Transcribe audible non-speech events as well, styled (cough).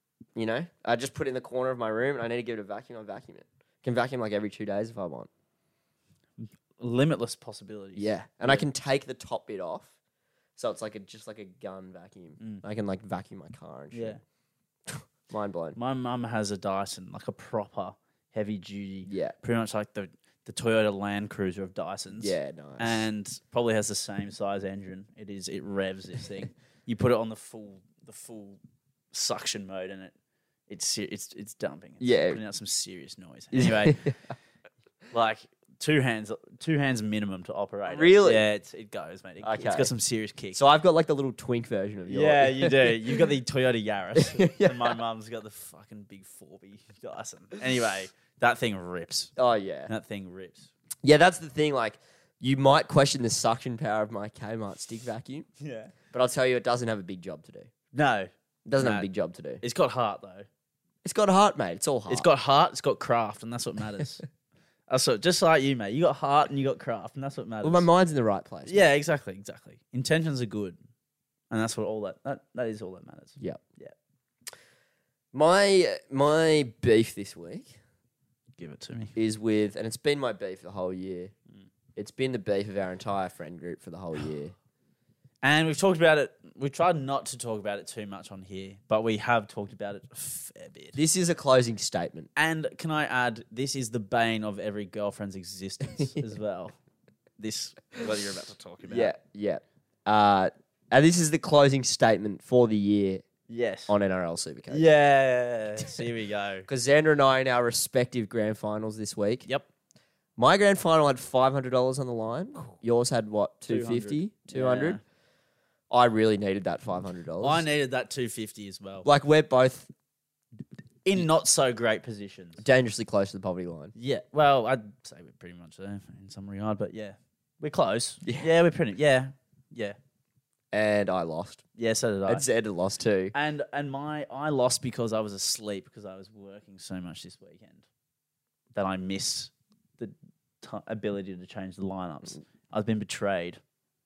you know, I just put it in the corner of my room and I need to give it a vacuum. I vacuum it. Can vacuum like every two days if I want. Limitless possibilities. Yeah, and I can take the top bit off, so it's like a just like a gun vacuum. Mm. I can like vacuum my car and shit. Yeah. (laughs) Mind blown. My mum has a Dyson, like a proper heavy duty, Yeah. pretty much like the, the Toyota Land Cruiser of Dysons. Yeah, nice. And probably has the same size engine. It is it revs this (laughs) thing. you put it on the full the full suction mode and it it's se- it's it's dumping. It's Yeah. Putting out some serious noise. Anyway, like two hands two hands minimum to operate. it. Really? Yeah, it's, it goes, mate. It, It's Okay. got some serious kick. (laughs) so I've got like the little twink version of yours. Yeah, you do. You've got the Toyota Yaris, (laughs) Yeah. and my mum's got the fucking big 4B Dyson. Anyway, that thing rips. (laughs) oh yeah. That thing rips. Yeah, that's the thing. Like, you might question the suction power of my Kmart stick vacuum, Yeah. but I'll tell you, it doesn't have a big job to do. It No, doesn't No. have a big job to do. it's got heart though. It's got heart, mate. It's all heart. It's got heart. It's got craft, and that's what matters. also, just like you, mate, you got heart and you got craft, and that's what matters. Well, my mind's in the right place. yeah, exactly, exactly. Intentions are good, and that's what all that that, that is all that matters. Yep. Yeah. My my beef this week Give it to me. is with, and it's been my beef the whole year. It's been the beef of our entire friend group for the whole year. And we've talked about it. We tried not to talk about it too much on here, but we have talked about it a fair bit. (gasps) This is a closing statement. And can I add, this is the bane of every girlfriend's existence as well. This what you're about to talk about. Yeah, yeah. Uh, and this is the closing statement for the year Yes. on NRL Supercoach. Yes. Here we go. Because Xander and I are in our respective grand finals this week. Yep. My grand final had five hundred dollars on the line. Yours had what? 250 200 I really needed that five hundred Yeah. I dollars. needed that 250 as well. Like we're both In not so great positions. dangerously close to the poverty line. Yeah. Well, I'd say we're pretty much there in some regard, but yeah. We're close. Yeah, we're pretty. Yeah. Yeah. And I lost. Yeah, so did I. And Xander lost too. and and my I lost because I was asleep because I was working so much this weekend that I missed the t- ability to change the lineups. I've been betrayed.